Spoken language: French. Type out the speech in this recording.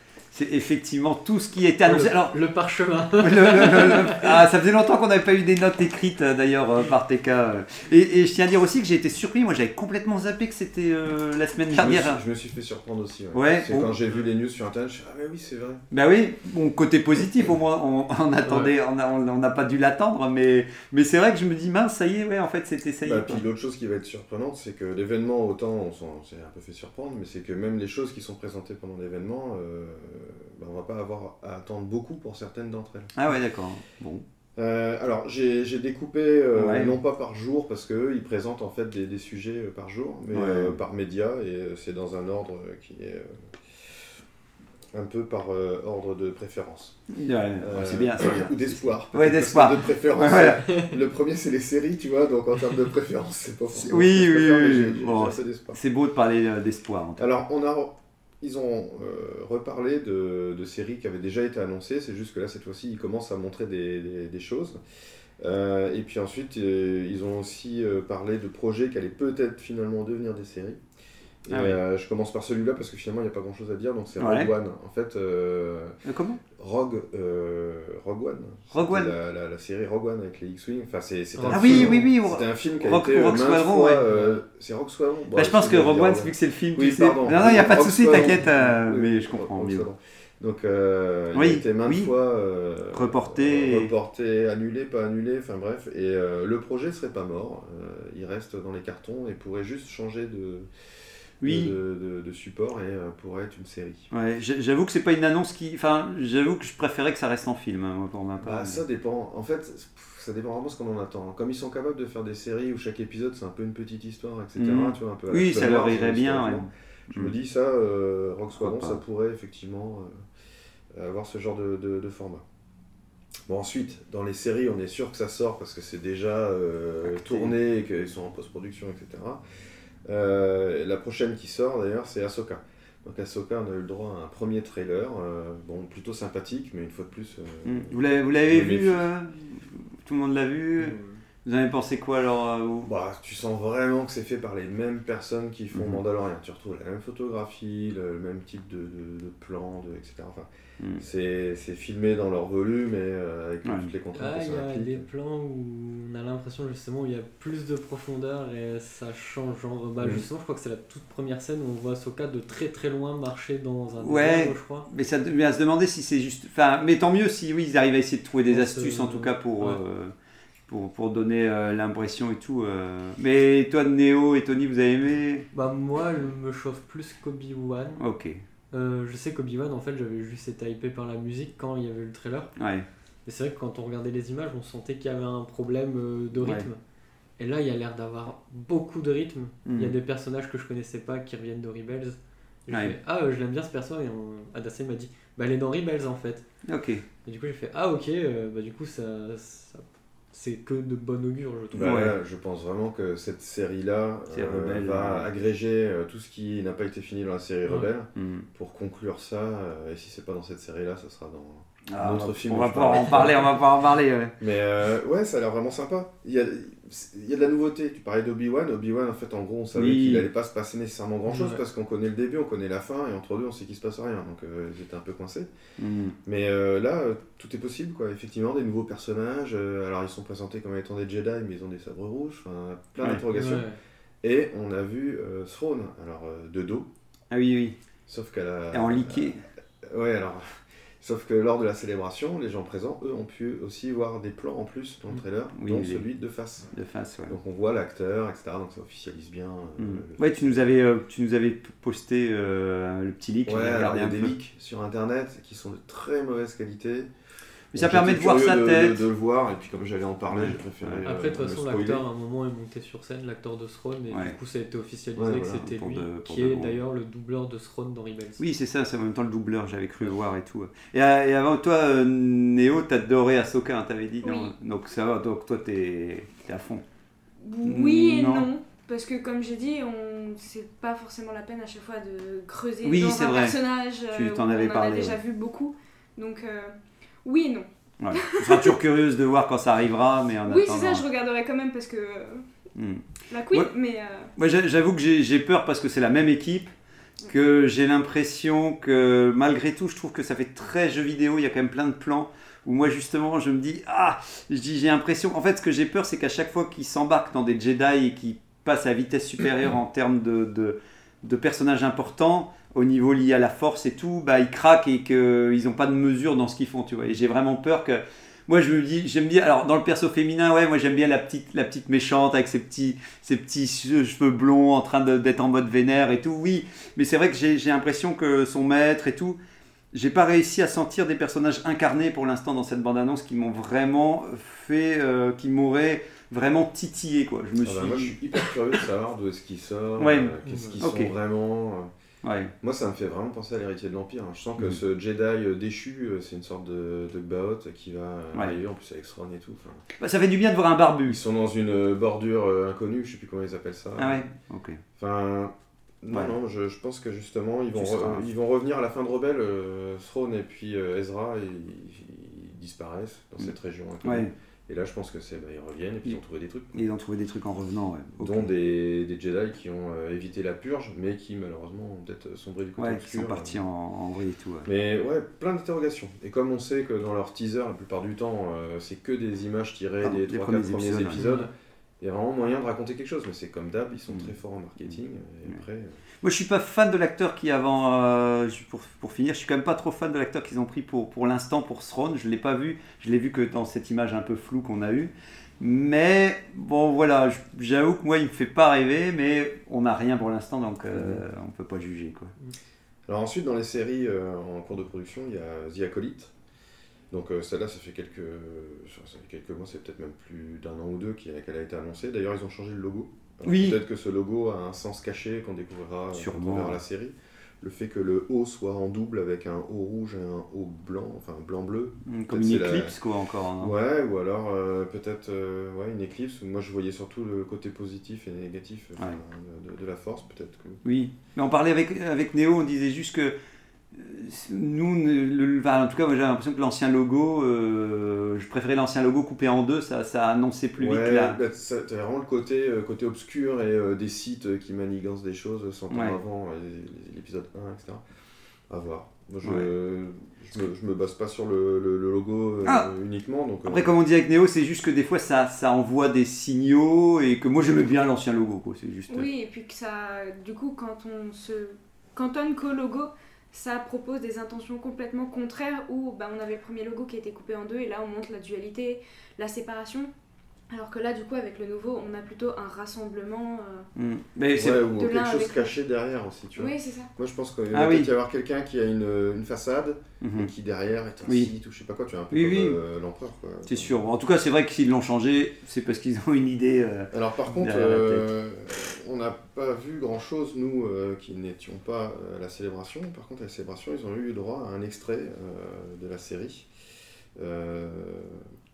C'est effectivement tout ce qui était annoncé. le, Alors, le parchemin. le- le- le- le- ah, ça faisait longtemps qu'on n'avait pas eu des notes écrites euh, d'ailleurs euh, par TK. euh. Et, et je tiens à dire aussi que j'ai été surpris. Moi, j'avais complètement zappé que c'était euh, la semaine Je me, dernière. suis, je me suis fait surprendre aussi. Ouais. Ouais, c'est on- quand j'ai vu les news sur internet, je suis ah mais oui c'est vrai. Bah oui, bon, côté positif, au moins, on, on attendait, on a- on n'a pas dû l'attendre, mais, mais c'est vrai que je me dis, mince, ça y est, ouais, en fait, c'était ça y est. Bah, puis l'autre chose qui va être surprenante, c'est que l'événement, autant on s'est un peu fait surprendre, mais c'est que même les choses qui sont présentées pendant l'événement, euh, bah, on va pas avoir à attendre beaucoup pour certaines d'entre elles. Ah ouais, d'accord. Bon. Euh, alors j'ai découpé, euh, Ouais. non pas par jour, parce qu'eux ils présentent en fait des, des sujets par jour, mais Ouais. euh, par média, et c'est dans un ordre qui est un peu par ordre de préférence. Ouais, c'est bien. Ou d'espoir. Ouais, d'espoir. De préférence. Voilà. Le premier, c'est les séries, tu vois, donc en termes de préférence, c'est pas forcément Oui, oui, oui, Bon. C'est beau de parler d'espoir. Alors, on a, ils ont euh, reparlé de, séries qui avaient déjà été annoncées, c'est juste que là, cette fois-ci, ils commencent à montrer des, choses. Euh, et puis ensuite, euh, ils ont aussi parlé de projets qui allaient peut-être finalement devenir des séries. Et, Ah oui. euh, je commence par celui-là parce que finalement, il n'y a pas grand-chose à dire, donc c'est Ouais. Rogue One. En fait, euh, Euh, comment? Rogue, euh, Rogue One. Rogue One. La, la- la série Rogue One avec les X-Wing. Enfin, c'est un Ah film. oui, oui, oui. C'était un film qui a Rogue- été maintes Squadron, fois, ouais. c'est Rogue Squadron. Bon, Bah, je pense que Rogue One, vu que c'est le film Oui, pardon. Non, non, il n'y a pas de souci, t'inquiète, Oui, mais oui, je comprends mieux. Donc, euh, Oui, il a été maintes oui. fois euh, Reporté. reporté, annulé, pas annulé, enfin bref. Et euh, le projet serait pas mort. Il reste dans les cartons et pourrait juste changer de, Oui. de, de- de support et euh, pourrait être une série. Ouais, j'avoue que c'est pas une annonce qui. Enfin, j'avoue que je préférais que ça reste en film, hein, pour ma part. Bah, ça dépend. En fait, ça dépend vraiment de ce qu'on en attend. Comme ils sont capables de faire des séries où chaque épisode c'est un peu une petite histoire, etc. Mhm. Tu vois, un peu Oui, ça leur irait bien, ouais. Je me Mhm. dis ça, euh, Rogue Squadron, ça pourrait effectivement euh, avoir ce genre de, de- de format. Bon, ensuite, dans les séries, on est sûr que ça sort parce que c'est déjà euh, tourné et qu'ils sont en post-production, etc. Euh, la prochaine qui sort d'ailleurs, c'est Ahsoka. Donc Ahsoka, on a eu le droit à un premier trailer, euh, bon, plutôt sympathique, mais une fois de plus. euh, Mm. Vous l'avez, vu Tout le monde l'a vu Vous avez pensé quoi alors euh, vous? Bah, tu sens vraiment que c'est fait par les mêmes personnes qui font Mhm. Mandalorian. Tu retrouves la même photographie, le, le même type de, de, de plan, de, etc. Enfin, Mhm. c'est, c'est filmé dans leur volume et euh, avec Ouais. toutes les contraintes Ah, il y a implique. des plans où on a l'impression justement où il y a plus de profondeur et ça change. Genre, bah, Mhm. justement, je crois que c'est la toute première scène où on voit Soka de très très loin marcher dans un Ouais. désert, je crois. Mais ça devait à se demander si c'est juste. Enfin, mais tant mieux si oui, ils arrivent à essayer de trouver des astuces se- en tout cas pour, ouais. euh, pour, pour donner euh, l'impression et tout. euh. Mais toi, Néo et Tony, vous avez aimé? Bah, moi, elle me chauffe plus qu'Obi-Wan. Ok. Euh, je sais qu'Obi-Wan, en fait, j'avais juste été hypé par la musique quand il y avait le trailer. Ouais. Mais c'est vrai que quand on regardait les images, on sentait qu'il y avait un problème de Ouais. rythme. Et là, il y a l'air d'avoir beaucoup de rythme. Il y a Mhm. des personnages que je connaissais pas qui reviennent de Rebels. Et je Ouais. fais, ah, je l'aime bien ce perso. Et on... Adacé m'a dit, bah, elle est dans Rebels en fait. Ok. Et du coup, j'ai fait, ah, ok, bah, du coup, ça, ça- c'est que de bon augure, je trouve. Bah, Ouais. là, je pense vraiment que cette série-là euh, va ouais. agréger euh, tout ce qui n'a pas été fini dans la série Ouais. Rebelle Mm. pour conclure ça. euh, et si c'est pas dans cette série-là, ça sera dans Ah, un autre film. on va parle. en parler, on va pouvoir en parler. ouais. Mais euh, ouais, ça a l'air vraiment sympa. Il y a, il y a de la nouveauté. Tu parlais d'Obi-Wan. Obi-Wan, en fait, en gros, on savait Oui. qu'il allait pas se passer nécessairement grand-chose Ouais. parce qu'on connaît le début, on connaît la fin, et entre deux, on sait qu'il se passe rien. Donc euh, ils étaient un peu coincés. Mm. Mais euh, là, euh, tout est possible, quoi. Effectivement, des nouveaux personnages. euh, alors, ils sont présentés comme étant des Jedi, mais ils ont des sabres rouges. Enfin, plein Ouais. d'interrogations. Ouais. Et on a vu euh, Throne, alors euh, de dos, Ah oui, oui. sauf qu'elle a. Et en liqué. Ouais, alors. Sauf que lors de la célébration, les gens présents, eux, ont pu aussi voir des plans en plus dans le trailer, Oui, dont celui de face. De face, ouais. Donc on voit l'acteur, etc. Donc ça officialise bien. euh, Mm. le- Ouais, tu nous avais, euh, tu nous avais posté euh, le petit leak. Ouais, il y a des leaks sur internet qui sont de très mauvaise qualité. Mais ça permet de voir sa de- tête. De, le voir, et puis comme j'allais en parler, Ouais. j'ai préféré. Euh, Après, de toute façon, l'acteur à un moment est monté sur scène, l'acteur de Throne, et Ouais. du coup, ça a été officialisé Ouais, que c'était lui, de- qui de est d'ailleurs le doubleur de Throne dans Rebels. Oui, c'est ça, c'est en même temps le doubleur, j'avais cru le voir et tout. Et, euh, et avant toi, euh, Néo, t'adorais Ahsoka, hein, t'avais dit, non Donc ça va, donc toi t'es t'es à fond. Oui et Non. non. Parce que comme j'ai dit, on c'est pas forcément la peine à chaque fois de creuser Oui, dans un vrai. personnage. Tu euh, t'en avais on en parlé, a déjà ouais. vu beaucoup. Donc, euh, oui et non. Ouais. Tu seras toujours curieuse de voir quand ça arrivera, mais en Oui, c'est ça, je regarderai quand même parce que. Hmm. La queen, Ouais. mais. euh, j'avoue que j'ai j'ai peur parce que c'est la même équipe, que j'ai l'impression que malgré tout, je trouve que ça fait très jeu vidéo. Il y a quand même plein de plans où moi, justement, je me dis ah, je dis j'ai l'impression. En fait, ce que j'ai peur, c'est qu'à chaque fois qu'ils s'embarquent dans des Jedi et qu'ils passent à vitesse supérieure en termes de, de, de personnages importants au niveau lié à la force et tout, bah ils craquent et qu'ils n'ont pas de mesure dans ce qu'ils font, tu vois. Et j'ai vraiment peur que moi je me dis, j'aime bien, alors dans le perso féminin, ouais, moi j'aime bien la petite, la petite méchante avec ses petits, ses petits che- cheveux blonds en train d'être en mode vénère et tout, oui, mais c'est vrai que j'ai l'impression que son maître et tout, j'ai pas réussi à sentir des personnages incarnés pour l'instant dans cette bande-annonce qui m'ont vraiment fait, euh, qui m'auraient vraiment titillé, quoi. Je me Ah suis bah, moi, je suis hyper curieux de savoir d'où est-ce qu'ils sortent, Ouais. euh, qu'est-ce qu'ils Ok. sont vraiment. euh. Ouais. Moi, ça me fait vraiment penser à l'héritier de l'Empire. hein. Je sens que Mhm. ce Jedi euh, déchu, euh, c'est une sorte de, de Baot qui va Ouais. arriver, en plus avec Thrawn et tout. Bah, ça fait du bien de voir un barbu. Ils sont dans une euh, bordure euh, inconnue, je sais plus comment ils appellent ça. Ah ouais, ok. Enfin, non, Ouais. non, je, je pense que justement, ils vont, re- ils vont revenir à la fin de Rebelle, euh, Thrawn et puis euh, Ezra, et ils, ils disparaissent dans Mm. cette région inconnue. Ouais. Et là, je pense que c'est, bah, ils reviennent et puis ils ont trouvé des trucs. Ils ont trouvé des trucs en revenant, ouais. Dont des, des Jedi qui ont euh, évité la purge, mais qui malheureusement ont peut-être sombré du côté Ouais, qui sont partis en, en vrille et tout. ouais. Mais ouais, plein d'interrogations. Et comme on sait que dans leur teaser, la plupart du temps, euh, c'est que des images tirées des les 3-4 premiers premiers épisodes, ouais. il y a vraiment moyen de raconter quelque chose. Mais c'est comme d'hab, ils sont Mm. très forts en marketing. Et Mm. après, euh, Moi, je suis pas fan de l'acteur qui avant. euh, pour, pour finir, je suis quand même pas trop fan de l'acteur qu'ils ont pris pour, pour l'instant pour Throne. Je l'ai pas vu. Je l'ai vu que dans cette image un peu floue qu'on a eue. Mais bon, voilà. J'avoue que moi, il me fait pas rêver, mais on n'a rien pour l'instant, donc euh, on peut pas juger quoi. Alors ensuite, dans les séries euh, en cours de production, il y a The Acolyte. Donc euh, celle-là, ça fait quelques, ça fait quelques mois, c'est peut-être même plus d'un an ou deux qu'elle a été annoncée. D'ailleurs, ils ont changé le logo. Oui. Peut-être que ce logo a un sens caché qu'on découvrira euh, Sûrement. quand on la série. Le fait que le haut soit en double avec un haut rouge et un haut blanc, enfin blanc-bleu. Hum, Comme une la- éclipse quoi encore. non Ouais, ou alors euh, peut-être euh, ouais, une éclipse. Moi, je voyais surtout le côté positif et négatif euh, Ouais. de, la force, peut-être que. Oui, mais on parlait avec, avec Néo, on disait juste que euh, nous, le- le- enfin, en tout cas, moi, j'ai l'impression que l'ancien logo, euh, je préférais l'ancien logo coupé en deux, ça, ça annonçait plus ouais, vite là. bah, vraiment le côté, euh, côté obscur et euh, des sites qui manigancent des choses 100 ans Ouais. avant l'épisode 1, etc. À voir. Moi, je, Ouais. je, me, je me base pas sur le, le- le logo euh, Ah. uniquement. Donc, euh, Après, comme on dit avec Néo, c'est juste que des fois ça, ça envoie des signaux et que moi j'aimais bien l'ancien logo, quoi. C'est juste. Oui, et puis que ça. Du coup, quand on se cantonne qu'au logo, ça propose des intentions complètement contraires où bah, on avait le premier logo qui été coupé en deux et là on montre la dualité, la séparation. Alors que là, du coup, avec le nouveau, on a plutôt un rassemblement. euh, Hum. Mais c'est ouais, ou de quelque chose avec caché derrière aussi, tu vois. Oui, c'est ça. Moi, je pense qu'il va Ah peut-être oui. y avoir quelqu'un qui a une, une façade Mhm. et qui derrière est un Oui. site ou je sais pas quoi, tu vois, un peu Oui, comme oui. euh, l'empereur. quoi. c'est sûr. En tout cas, c'est vrai que s'ils l'ont changé, c'est parce qu'ils ont une idée. euh, Alors par contre, euh, on n'a pas vu grand-chose, nous, euh, qui n'étions pas euh, à la célébration. Par contre, à la célébration, ils ont eu droit à un extrait euh, de la série. Euh,